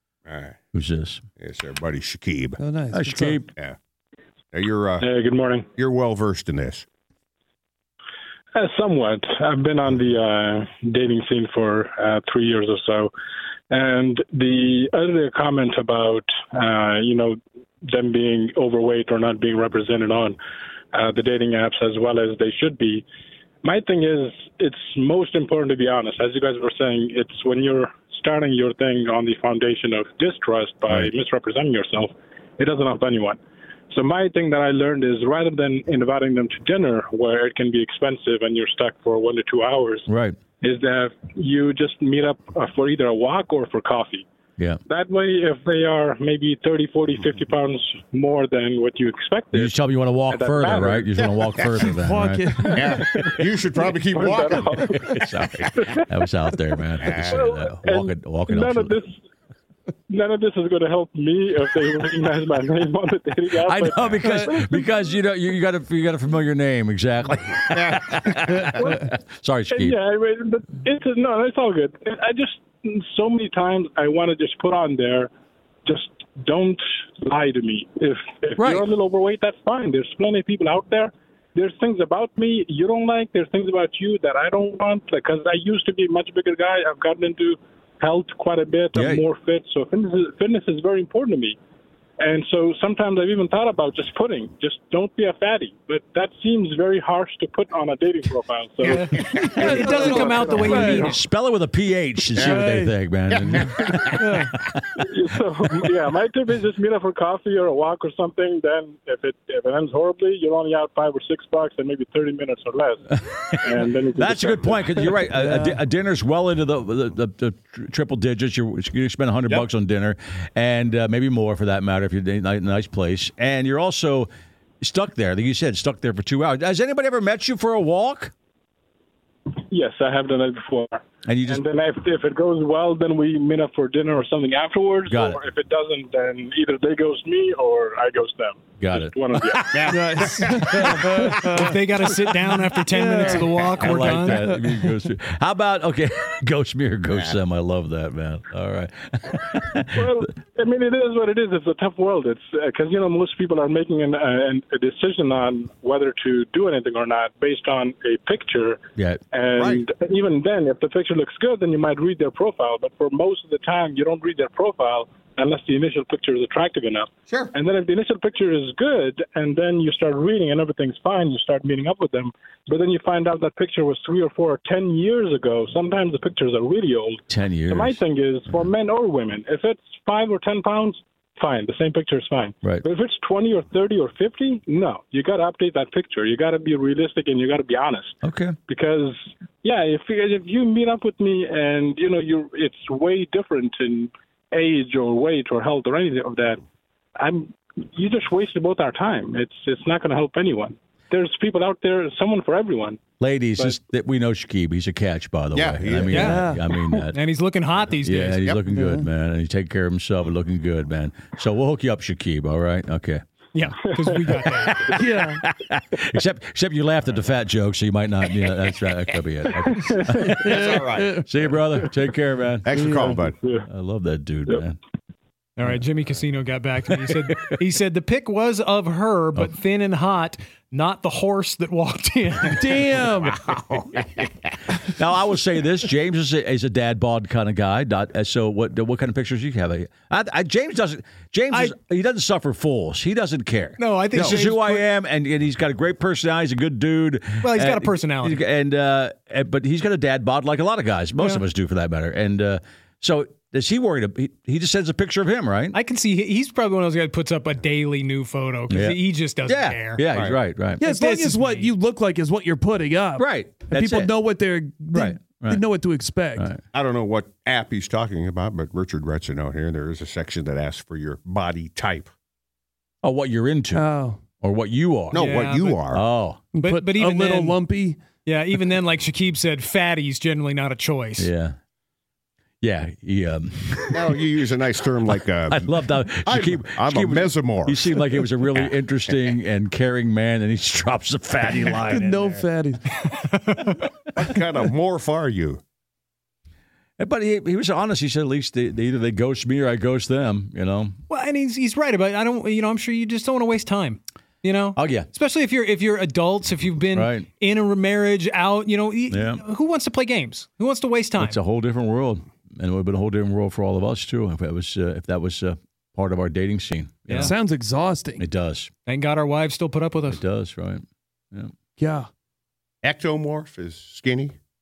All right. Who's this? It's our buddy Shakib. Oh, nice. I What's up? keep. Yeah. Now you're uh, Hey, good morning. you're well versed in this. Uh, somewhat. I've been on the uh, dating scene for uh, three years or so, and the earlier comment about uh, you know them being overweight or not being represented on uh, the dating apps as well as they should be. My thing is, it's most important to be honest. As you guys were saying, it's when you're starting your thing on the foundation of distrust by Right. misrepresenting yourself, it doesn't help anyone. So my thing that I learned is rather than inviting them to dinner where it can be expensive and you're stuck for one to two hours, Right. is that you just meet up uh, for either a walk or for coffee. Yeah. That way, if they are maybe 30, 40, 50 pounds more than what you expected, Mm-hmm. You just tell me you want to walk And that further, matter. right? You just want to walk further. Then, Fuck right? it. Yeah. you should probably keep turns out walking. all- Sorry, that was out there, man. I just said that. and Walking, walking none up. of to- this, none of this is going to help me if they recognize my name on the dating app. I but- know because because you know you, you got a you got a familiar name exactly. Sorry, Steve. Yeah, I mean, but it's no, it's all good. I just so many times I want to just put on there, just don't lie to me. If, if Right. you're a little overweight, that's fine. There's plenty of people out there. There's things about me you don't like. There's things about you that I don't want. Because I used to be a much bigger guy. I've gotten into health quite a bit. Yeah. I'm more fit. So fitness is, fitness is very important to me. And so sometimes I've even thought about just putting, just don't be a fatty. But that seems very harsh to put on a dating profile. So it doesn't come out the way you need it. Spell it with a PH and see what they think, man. so yeah, my tip is just meet up for coffee or a walk or something. Then if it if it ends horribly, you're only out five or six bucks and maybe thirty minutes or less. And then you can That's a decide. good point because you're right. A, a di- a dinner's well into the the, the, the tr- triple digits. You're, you spend hundred bucks on dinner, and uh, maybe more for that matter if you're in a ni- nice place. And you're also stuck there, like you said, stuck there for two hours. Has anybody ever met you for a walk? Yes, I have done it before. And you just and then if, if it goes well, then we meet up for dinner or something afterwards. Got or it. if it doesn't, then either they ghost me or I ghost them. got it. Just One of the other. if they got to sit down after 10 minutes of the walk, I we're like done. that. Me and Ghost Mew. How about okay, Ghost Me or Ghost Them? I love that, man. All right. well, I mean, it is what it is. It's a tough world. It's because you know most people are making an, uh, an, a decision on whether to do anything or not based on a picture. Yeah. And even then, if the picture looks good, then you might read their profile. But for most of the time, you don't read their profile unless the initial picture is attractive enough. Sure. And then if the initial picture is good, and then you start reading and everything's fine, you start meeting up with them. But then you find out that picture was three or four or ten years ago. Sometimes the pictures are really old. Ten years. So my thing is for men or women, if it's five or ten pounds, fine. The same picture is fine. Right. But if it's twenty or thirty or fifty, no. You got to update that picture. You got to be realistic and you got to be honest. Okay. Because yeah, if you, if you meet up with me and you know you it's way different in age or weight or health or anything of that, I'm you just wasted both our time. It's it's not going to help anyone. There's people out there, someone for everyone. Ladies, this, that we know Shakib. He's a catch, by the Yeah, way. he I is. mean Yeah. that. I mean that. And he's looking hot these Yeah, days. he's looking good, man. And he's taking care of himself and looking good, man. So we'll hook you up, Shakib, all right? Okay. Yeah, because we got that. Yeah. Except except you laughed at the fat joke, so you might not. Yeah, that's right. That could be it. Okay. That's all right. See you, brother. Take care, man. Thanks for calling, bud. I love that dude, man. All right, Jimmy Casino got back to me. He said he said the pick was of Oh. her, but thin and hot, not the horse that walked in. Damn. Now I will say this: James is a, is a dad bod kind of guy. Not, uh, so what? What kind of pictures you have? I, I, James doesn't. James is, he doesn't suffer fools. He doesn't care. No, I think this is James who I put- am, and, and he's got a great personality. He's a good dude. Well, he's got And- a personality. and uh, and- but he's got a dad bod like a lot of guys. Most of us do, for that matter. And uh, so is he worried? ab- He, he just sends a picture of him, right? I can see he- he's probably one of those guys that puts up a daily new photo because Yeah. he just doesn't yeah, care. yeah, he's right, right, Yeah, as long This as is what me. you look like is what you're putting up. right. And That's people it. know what they're they, Right, they right. know what to expect. I don't know what app he's talking about, but Richard writes a note here. There is a section that asks for your body type. Oh, what you're into Uh, Oh. or what you are. No, Yeah, what you but- are. Oh, You But- put but a even little then- lumpy. Yeah, even then, like Shakib said, fatty's generally not a choice. yeah, yeah. He, um, no, you use a nice term like uh, I love that. I'm, Shakib- I'm a Shakib was- mesomorph. He seemed like he was a really interesting and caring man, and he just drops a fatty line. in No there. fatty. what kind of morph are you? but he, he was honest. He said, at least they, they either they ghost me or I ghost them. You know. Well, and he's he's right about. I don't. You know, I'm sure you just don't want to waste time. You know. Oh yeah. Especially if you're if you're adults, if you've been Right. in a marriage, out. You know, y- Yeah. who wants to play games? Who wants to waste time? It's a whole different world, and it would have been a whole different world for all of us too if that was uh, if that was uh, part of our dating scene. you Yeah. know? Sounds exhausting. It does. Thank God our wives still put up with us. It does. Right. Yeah. Ectomorph is skinny,